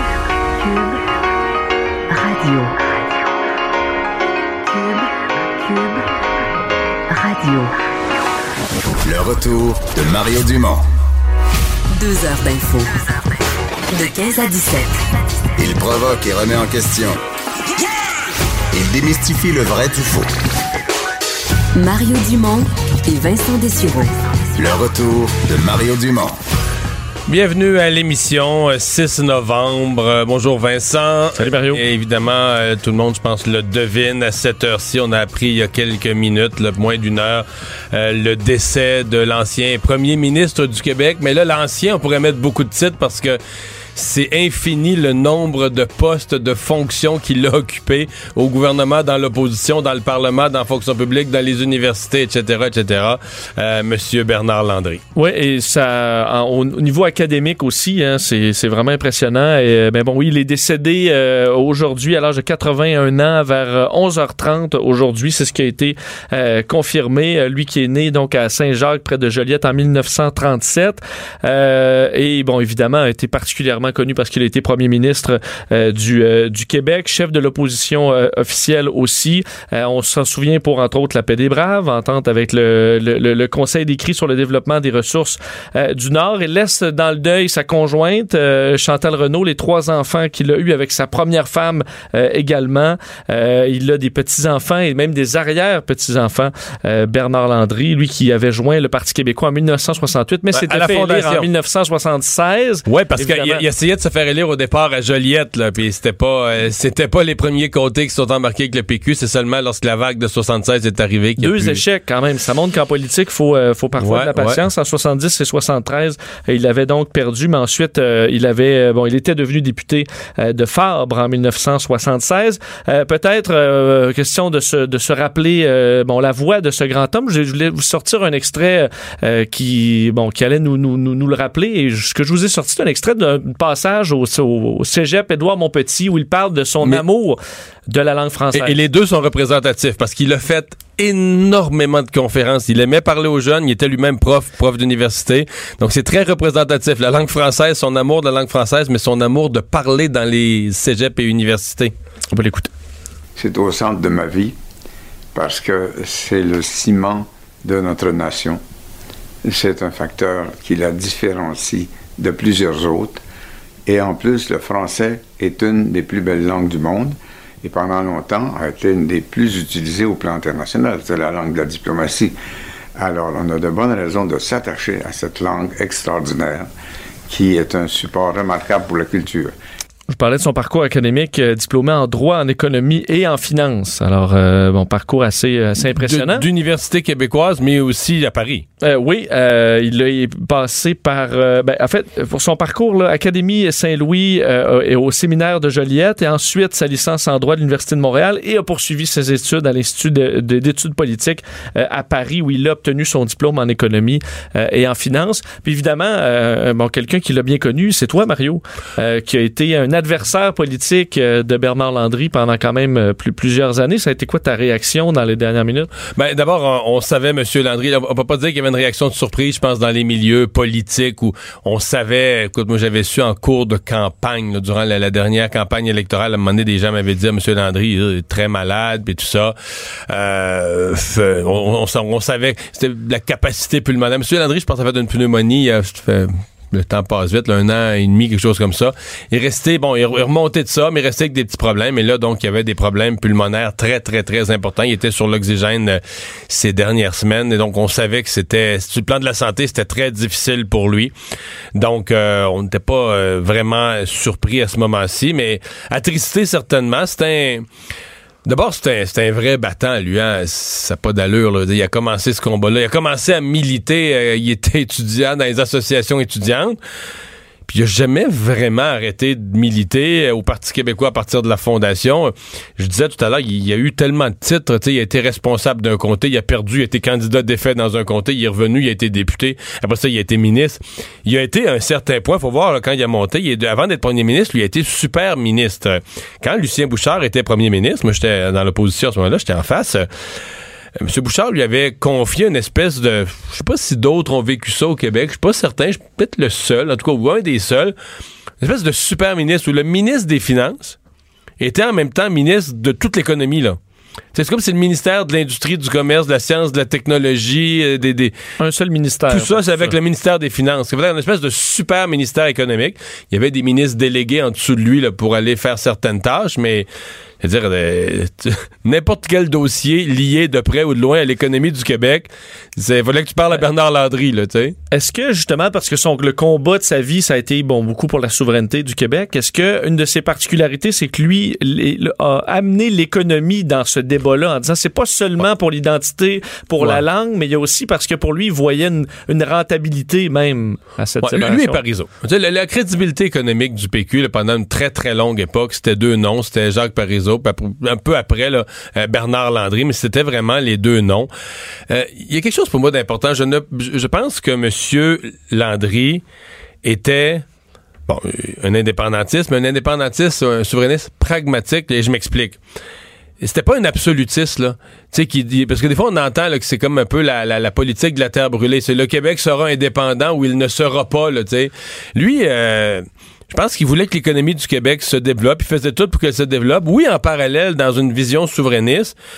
Radio. Cube. Radio. Le retour de Mario Dumont. Deux heures d'info. De 15 à 17. Il provoque et remet en question. Il démystifie le vrai du faux. Mario Dumont et Vincent Dessureau. Le retour de Mario Dumont. Bienvenue à l'émission 6 euh, novembre. Euh, bonjour Vincent. Salut Mario. Et évidemment, euh, tout le monde, je pense, le devine. À cette heure-ci, on a appris il y a quelques minutes, le moins d'une heure, le décès de l'ancien premier ministre du Québec. Mais là, l'ancien, on pourrait mettre beaucoup de titres parce que c'est infini le nombre de postes, de fonctions qu'il a occupés au gouvernement, dans l'opposition, dans le Parlement, dans la fonction publique, dans les universités, etc., etc. Euh, Monsieur Bernard Landry. Oui, et ça, au, niveau académique aussi, hein, c'est vraiment impressionnant. Et, euh, ben bon, oui, il est décédé euh, aujourd'hui à l'âge de 81 ans, vers 11h30 aujourd'hui. C'est ce qui a été confirmé. Lui qui est né donc à Saint-Jacques, près de Joliette, en 1937. et bon, évidemment, a été particulièrement connu parce qu'il a été premier ministre euh, du, euh, du Québec, chef de l'opposition euh, officielle aussi. on s'en souvient pour, entre autres, la paix des Braves, entente avec le, le, le Conseil d'écrit sur le développement des ressources du Nord. Il laisse dans le deuil sa conjointe, Chantal Renault, les trois enfants qu'il a eus avec sa première femme également. il a des petits-enfants et même des arrière-petits-enfants. Bernard Landry, lui qui avait joint le Parti québécois en 1968, mais c'était fait élire en 1976. Oui, parce qu'il y, a essayait de se faire élire au départ à Joliette, là, puis c'était pas, euh, c'était pas les premiers côtés qui sont embarqués avec le PQ, c'est seulement lorsque la vague de 76 est arrivée. Deux échecs quand même. Ça montre qu'en politique, faut, euh, faut parfois de la patience. En 70 et 73, euh, il avait donc perdu, mais ensuite, il avait, bon, il était devenu député de Fabre en 1976. Peut-être question de se, de se rappeler, bon, la voix de ce grand homme. Je voulais vous sortir un extrait qui, bon, qui allait nous, nous, nous, nous le rappeler. Et ce que je vous ai sorti, c'est un extrait d'un passage au, au, cégep Édouard Montpetit où il parle de son amour de la langue française. Et, les deux sont représentatifs parce qu'il a fait énormément de conférences. Il aimait parler aux jeunes. Il était lui-même prof, prof d'université. Donc c'est très représentatif. La langue française, son amour de la langue française, mais son amour de parler dans les cégeps et universités. On peut l'écouter. C'est au centre de ma vie parce que c'est le ciment de notre nation. C'est un facteur qui la différencie de plusieurs autres. Et en plus, le français est une des plus belles langues du monde et pendant longtemps a été une des plus utilisées au plan international. C'est la langue de la diplomatie. Alors, on a de bonnes raisons de s'attacher à cette langue extraordinaire qui est un support remarquable pour la culture. Je parlais de son parcours académique, euh, diplômé en droit, en économie et en finance. Alors, euh, bon, parcours assez, assez impressionnant. D'université québécoise, mais aussi à Paris. Euh, oui, euh, il est passé par... Ben, en fait, pour son parcours, là, Académie Saint-Louis et au séminaire de Joliette, et ensuite sa licence en droit de l'Université de Montréal, et a poursuivi ses études à l'Institut d'études politiques à Paris, où il a obtenu son diplôme en économie et en finance. Puis évidemment, bon, quelqu'un qui l'a bien connu, c'est toi, Mario, qui a été un adversaire politique euh, de Bernard Landry pendant quand même euh, plus, plusieurs années. Ça a été quoi ta réaction dans les dernières minutes? Ben, d'abord, on, savait, M. Landry, on peut pas dire qu'il y avait une réaction de surprise, je pense, dans les milieux politiques où on savait, écoute, moi j'avais su en cours de campagne, durant la, dernière campagne électorale, à un moment donné, des gens m'avaient dit, M. Landry, il est très malade, puis tout ça. Euh, on, savait c'était la capacité pulmonaire. M. Landry, je pense, avait une pneumonie, le temps passe vite, un an et demi, quelque chose comme ça. Il est resté, bon, il remonté de ça, mais il restait avec des petits problèmes. Et là, donc, il y avait des problèmes pulmonaires très, très, très importants. Il était sur l'oxygène euh, ces dernières semaines. Et donc, on savait que c'était, sur le plan de la santé, c'était très difficile pour lui. Donc, euh, on n'était pas euh, vraiment surpris à ce moment-ci, mais attristé certainement. C'était un D'abord, c'est un, vrai battant, lui. Hein? Ça n'a pas d'allure. Il a commencé ce combat-là. Il a commencé à militer. Euh, il était étudiant dans les associations étudiantes. Il a jamais vraiment arrêté de militer euh, au Parti québécois à partir de la fondation. Je disais tout à l'heure, il y a eu tellement de titres. Il a été responsable d'un comté, il a perdu, il a été candidat défait dans un comté, il est revenu, il a été député. Après ça, il a été ministre. Il a été à un certain point, faut voir quand il a monté, il avant d'être premier ministre, lui a été super ministre. Quand Lucien Bouchard était premier ministre, moi j'étais dans l'opposition à ce moment-là, j'étais en face. M. Bouchard lui avait confié une espèce de... Je sais pas si d'autres ont vécu ça au Québec, je suis pas certain, je suis peut-être le seul, en tout cas, ou un des seuls, une espèce de super ministre où le ministre des Finances était en même temps ministre de toute l'économie, là. C'est comme c'est le ministère de l'Industrie, du Commerce, de la Science, de la Technologie, euh, des, des, Un seul ministère. tout ça, c'est avec le ministère des Finances. C'est une espèce de super ministère économique. Il y avait des ministres délégués en dessous de lui là, pour aller faire certaines tâches, mais je veux dire, euh, n'importe quel dossier lié de près ou de loin à l'économie du Québec, il fallait que tu parles à Bernard Landry, là, tu sais. Est-ce que justement parce que son le combat de sa vie ça a été bon beaucoup pour la souveraineté du Québec, est-ce que une de ses particularités c'est que lui a amené l'économie dans ce débat-là en disant c'est pas seulement pour l'identité, pour la langue, mais il y a aussi parce que pour lui il voyait une, une rentabilité même à cette Ouais, lui, séparation. lui est Parizeau. La, la crédibilité économique du PQ là, pendant une très très longue époque, c'était deux noms, c'était Jacques Parizeau, un peu après là, euh, Bernard Landry, mais c'était vraiment les deux noms. Euh, Il y a quelque chose pour moi d'important. Je, ne, je je pense que Monsieur Landry était bon, euh, un indépendantiste, mais un indépendantiste, un souverainiste pragmatique, et je m'explique. C'était pas un absolutiste, là. Tu sais, qui dit. Parce que des fois, on entend que c'est comme un peu la, la, la politique de la terre brûlée. C'est le Québec sera indépendant ou il ne sera pas, là, tu sais. Lui, euh, je pense qu'il voulait que l'économie du Québec se développe. Il faisait tout pour qu'elle se développe. Oui, en parallèle, dans une vision souverainiste.